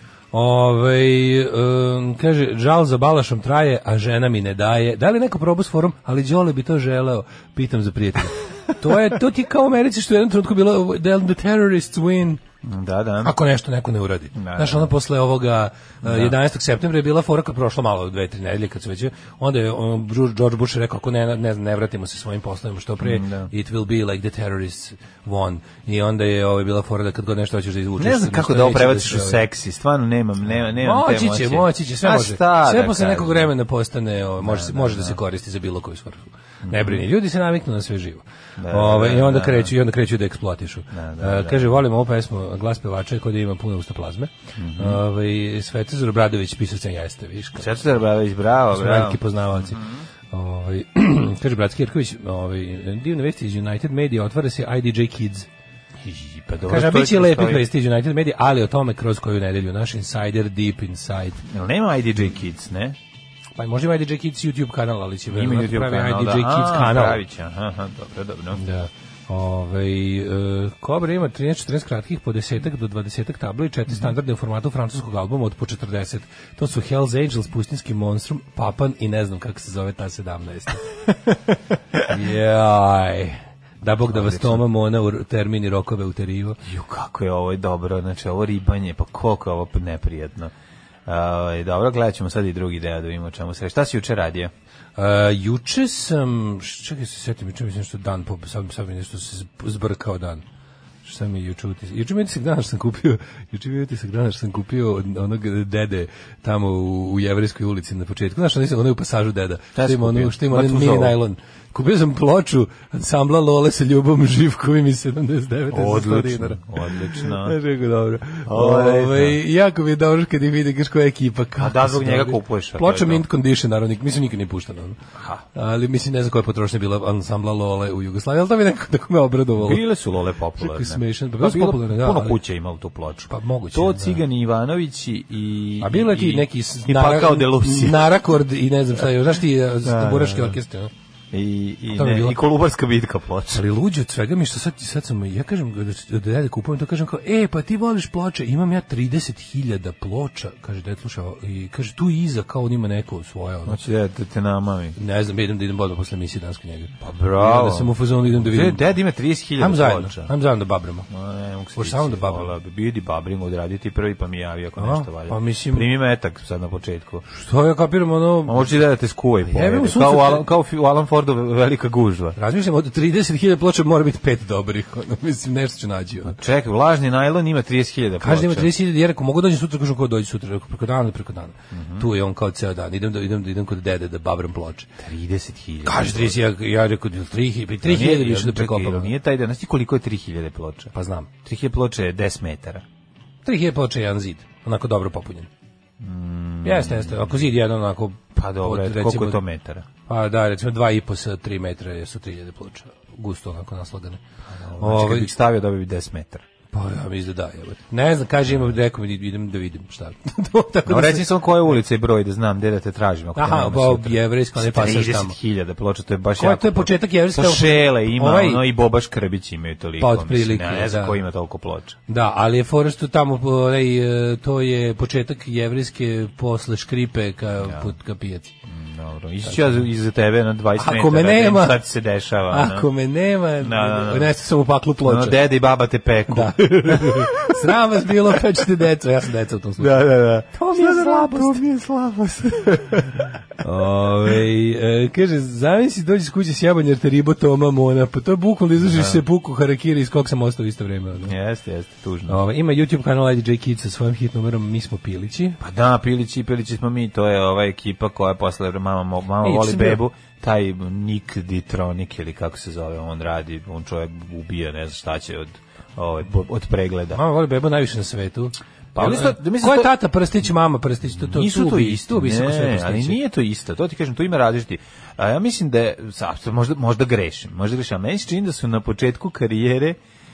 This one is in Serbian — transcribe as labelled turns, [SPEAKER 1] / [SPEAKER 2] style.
[SPEAKER 1] Ove, um, kaže, žal za Balašom traje, a žena mi ne daje. Da li neko probao s forum, ali Đole bi to želeo? Pitam za prijatelja. To je, to ti kao u Americi što je u jednom trenutku bilo the, the terrorists win.
[SPEAKER 2] Da, da.
[SPEAKER 1] Ako nešto neko ne uradi.
[SPEAKER 2] Da,
[SPEAKER 1] Znaš,
[SPEAKER 2] da.
[SPEAKER 1] ono posle ovoga uh, 11. septembra je bila fora kad je prošlo malo dve, tri nedelje kad su već onda je um, George- George Bush rekao ako ne, ne, ne vratimo se svojim poslovima što pre
[SPEAKER 2] da.
[SPEAKER 1] it will be like the terrorists won i onda je ovaj bila fora da kad god nešto hoćeš da izvučeš
[SPEAKER 2] Ne znam
[SPEAKER 1] nešto
[SPEAKER 2] kako da ovo
[SPEAKER 1] neće
[SPEAKER 2] prebaciš
[SPEAKER 1] se,
[SPEAKER 2] u
[SPEAKER 1] ovaj,
[SPEAKER 2] seksi, stvarno nemam, nema, nemam te
[SPEAKER 1] Moći će,
[SPEAKER 2] emocije.
[SPEAKER 1] moći će, sve
[SPEAKER 2] A
[SPEAKER 1] može.
[SPEAKER 2] šta
[SPEAKER 1] Sve
[SPEAKER 2] da
[SPEAKER 1] posle nekog
[SPEAKER 2] kažem?
[SPEAKER 1] vremena postane, ovaj, može, se, može da se koristi za bilo koju svrhu. Ne brini, ljudi se naviknu na sve živo.
[SPEAKER 2] Da,
[SPEAKER 1] Ovaj, I onda kreću, i onda kreću da eksploatišu. E, kaže, volim ovu pesmu, glas pevača, kod ima puno usta plazme.
[SPEAKER 2] Mhm.
[SPEAKER 1] Ovaj, Svetozar Obradović, pisac sam jeste, viš, kako
[SPEAKER 2] Svetozar Bravić, bravo,
[SPEAKER 1] su
[SPEAKER 2] bravo. Mhm.
[SPEAKER 1] veliki poznavalci. Ovaj, kaže, bratski Jerković, ovaj, divne vesti iz United Media, otvara se IDJ Kids.
[SPEAKER 2] I, Pa dobro,
[SPEAKER 1] Kaže, a
[SPEAKER 2] to
[SPEAKER 1] bit će
[SPEAKER 2] je-
[SPEAKER 1] lepih
[SPEAKER 2] to je-
[SPEAKER 1] vesti iz United Media, ali o tome kroz koju nedelju, naš insider, deep inside.
[SPEAKER 2] Jel nema IDJ Kids, ne?
[SPEAKER 1] Pa možda ima IDJ Kids YouTube kanal, ali će
[SPEAKER 2] Ima
[SPEAKER 1] verovatno
[SPEAKER 2] YouTube
[SPEAKER 1] pravi
[SPEAKER 2] kanal,
[SPEAKER 1] IDJ
[SPEAKER 2] da.
[SPEAKER 1] Kids
[SPEAKER 2] A,
[SPEAKER 1] kanal.
[SPEAKER 2] Pravit će, aha, aha, dobro, dobro.
[SPEAKER 1] Da. Ove, e, Kobra ima 13-14 kratkih po desetak do 20 tabla i četiri
[SPEAKER 2] Mhm.
[SPEAKER 1] standardne u formatu francuskog albuma od po 40. To su Hells Angels, Pustinski monstrum, Papan i ne znam kako se zove ta 17. Jaj. Da bog da vas Toma Mona u termini rokove uterivo.
[SPEAKER 2] Ju, kako je ovo dobro, znači ovo ribanje, pa koliko je ovo neprijatno. Ovaj, dobro, gledat ćemo sad i drugi deo da vidimo o čemu se. Šta si juče radio?
[SPEAKER 1] Uh, juče sam, š- čekaj se setim, juče mi se nešto dan, pop- sad, sad mi nešto se zb- zbrkao dan. Šta mi je juče utisak? Juče mi je utisak dana što sam kupio, juče mi je utisak dana što sam kupio od onog dede tamo u, u Jevrijskoj ulici na početku. Znaš, nisam onaj u pasažu deda. Šta
[SPEAKER 2] si
[SPEAKER 1] ima
[SPEAKER 2] kupio?
[SPEAKER 1] ono, što ima
[SPEAKER 2] Mrtvu
[SPEAKER 1] onaj mini
[SPEAKER 2] zovu.
[SPEAKER 1] najlon. Kupio sam ploču ansambla Lole sa Ljubom Živkovim i 79.
[SPEAKER 2] Odlično, odlično.
[SPEAKER 1] Rekao, dobro.
[SPEAKER 2] Ovaj,
[SPEAKER 1] Ove, jako mi je dobro kad ih vidi kako je ekipa. Kako
[SPEAKER 2] A da,
[SPEAKER 1] su
[SPEAKER 2] zbog njega
[SPEAKER 1] dobri.
[SPEAKER 2] kupuješ, a to je
[SPEAKER 1] Ploča
[SPEAKER 2] to.
[SPEAKER 1] Mint Condition, naravno, mislim nikad nije puštena. ono. Ali mislim, ne znam koja je potrošnja bila ansambla Lole u Jugoslaviji, ali to mi je nekako tako me obradovalo.
[SPEAKER 2] Bile su lole popularne.
[SPEAKER 1] Kako je smešan. Pa, bilo-
[SPEAKER 2] Puno
[SPEAKER 1] puno
[SPEAKER 2] kuća imalo tu ploču. To
[SPEAKER 1] To
[SPEAKER 2] Cigani Ivanovići i...
[SPEAKER 1] Pa, da. A bilo je ti neki
[SPEAKER 2] I pakao Delusi.
[SPEAKER 1] narakord i ne znam šta je, znaš ti e, tamburaški
[SPEAKER 2] da, da.
[SPEAKER 1] orkestri, no?
[SPEAKER 2] I, i,
[SPEAKER 1] To bi
[SPEAKER 2] ne,
[SPEAKER 1] bilo.
[SPEAKER 2] i Kolubarska bitka ploča.
[SPEAKER 1] Ali luđe od svega mi je što sad, sad sam, ja kažem, da, da ja kupujem, to kažem kao, e, pa ti voliš ploče, imam ja 30.000 ploča, kaže, da je slušao, i kaže, tu iza, kao on ima neko svoje, ono,
[SPEAKER 2] Znači, da te, te namami.
[SPEAKER 1] ne znam, idem da idem bodba posle emisije danas kod njega. Pa
[SPEAKER 2] bravo.
[SPEAKER 1] Da sam u fazonu, idem da
[SPEAKER 2] Gde
[SPEAKER 1] vidim.
[SPEAKER 2] ded ima 30.000
[SPEAKER 1] Ajmo zajedno,
[SPEAKER 2] ploča.
[SPEAKER 1] ajmo zajedno da babramo.
[SPEAKER 2] Ma, ne mogu se
[SPEAKER 1] Možeš samo da babrim.
[SPEAKER 2] Bi bio di babrim odraditi prvi pa mi javi ako
[SPEAKER 1] A,
[SPEAKER 2] nešto valja.
[SPEAKER 1] pa mislim-
[SPEAKER 2] Primi metak sad na početku.
[SPEAKER 1] Što ja kapiram,
[SPEAKER 2] A
[SPEAKER 1] ono,
[SPEAKER 2] možeš i da da te skuva i pojede.
[SPEAKER 1] mu
[SPEAKER 2] Kao,
[SPEAKER 1] sunce
[SPEAKER 2] u
[SPEAKER 1] te-
[SPEAKER 2] Alan, kao fi- u Alan Fordu velika gužva.
[SPEAKER 1] razmišljam, od 30.000 ploča mora biti pet dobrih, ono, mislim, nešto ću nađi, ono.
[SPEAKER 2] Čekaj, vlažni najlon ima 30.000 ploča.
[SPEAKER 1] Kaže da ima 30.000, ja rekao, mogu dođem sutra, kažem ko dođe sutra, rekao, preko dana, preko dana.
[SPEAKER 2] Mhm.
[SPEAKER 1] Tu je on kao ceo dan, idem, da, idem, da idem kod dede da babram ploče.
[SPEAKER 2] 30.000.
[SPEAKER 1] Kaže 30, ja, ja rekao 3000, 3000 bi išao da
[SPEAKER 2] Čekaj,
[SPEAKER 1] prekopam.
[SPEAKER 2] Pa Nije taj dan. Znaš ti koliko je 3.000 ploča?
[SPEAKER 1] Pa znam.
[SPEAKER 2] 3.000 ploča je 10 metara.
[SPEAKER 1] 3000 ploča je jedan zid, onako dobro popunjen. Jeste, jeste. Ako zid jedan onako
[SPEAKER 2] Mm. Pa dobro,
[SPEAKER 1] od,
[SPEAKER 2] eto, koliko je to metara?
[SPEAKER 1] Pa da, recimo 2,5 sa 3 metra su 3000 ploča. Gusto onako naslagane.
[SPEAKER 2] Znači, kad
[SPEAKER 1] Ovaj,
[SPEAKER 2] bih stavio, dobio bi 10 metara.
[SPEAKER 1] pa ja mislim da da, evo. Ne znam, kaže imam rekao mi idem da vidim šta. To tako
[SPEAKER 2] No,
[SPEAKER 1] da se-
[SPEAKER 2] reci sam koja je ulica i broj da znam gde da te tražim. Ako te
[SPEAKER 1] Aha,
[SPEAKER 2] nema
[SPEAKER 1] pa
[SPEAKER 2] sutra.
[SPEAKER 1] jevrejsko ne pasaš tamo.
[SPEAKER 2] 30.000 ploča, to je baš
[SPEAKER 1] Koja-
[SPEAKER 2] jako.
[SPEAKER 1] to je početak
[SPEAKER 2] puno.
[SPEAKER 1] jevrejske-
[SPEAKER 2] To Šele ima,
[SPEAKER 1] Ovaj-
[SPEAKER 2] ono, i Boba Škrbić imaju toliko.
[SPEAKER 1] Pa,
[SPEAKER 2] mislim,
[SPEAKER 1] otprilike,
[SPEAKER 2] ne, ne znam
[SPEAKER 1] da.
[SPEAKER 2] ko ima toliko ploča.
[SPEAKER 1] Da, ali je fora što tamo onaj, e, to je početak jevrijske posle škripe ka
[SPEAKER 2] Da.
[SPEAKER 1] put ka pijaci.
[SPEAKER 2] Dobro, ići ću ja iza tebe na 20 metara.
[SPEAKER 1] Ako me
[SPEAKER 2] da vidim
[SPEAKER 1] nema-
[SPEAKER 2] Šta ti se dešava. ono.
[SPEAKER 1] Ako me nema,
[SPEAKER 2] Pa, da, da.
[SPEAKER 1] nešto sam u paklu ploča.
[SPEAKER 2] Ono, dede i baba te peku.
[SPEAKER 1] Da. Sram vas bilo, pećete deco. Ja sam deca u tom slučaju.
[SPEAKER 2] da, da.
[SPEAKER 1] To mi je slabost. To mi je slabost. Ove, e, kaže, zamisli dođi s kuće s jabanj, jer te ribo toma mona. Pa to je bukvalno
[SPEAKER 2] Da.
[SPEAKER 1] izražiš se puku harakiri iz kog sam ostao u isto vreme. ono.
[SPEAKER 2] Jeste, jeste, tužno.
[SPEAKER 1] Ove, ima YouTube kanal IDJ Kids sa svojim hit numerom Mi smo pilići.
[SPEAKER 2] Pa da, Pilići i Pilići smo mi, to je ova ekipa koja je posle mama, mo- mama
[SPEAKER 1] E, juče
[SPEAKER 2] voli
[SPEAKER 1] sam bio-
[SPEAKER 2] bebu, taj Nik Ditronik ili kako se zove, on radi, on čovjek ubija, ne znam šta će od, ovaj, po- od pregleda.
[SPEAKER 1] Mama voli bebu najviše na svetu.
[SPEAKER 2] Pa,
[SPEAKER 1] Jel
[SPEAKER 2] ali
[SPEAKER 1] isto-
[SPEAKER 2] da mislim
[SPEAKER 1] ko je
[SPEAKER 2] to-
[SPEAKER 1] tata prstić, mama prstić, to, to, tu bi- tu bi se ko sve
[SPEAKER 2] ne,
[SPEAKER 1] prstići.
[SPEAKER 2] ali nije to isto, to ti kažem, tu ima različiti. A ja mislim da, je, sa- sa- možda, možda grešim, možda grešim, a meni se čini da su na početku karijere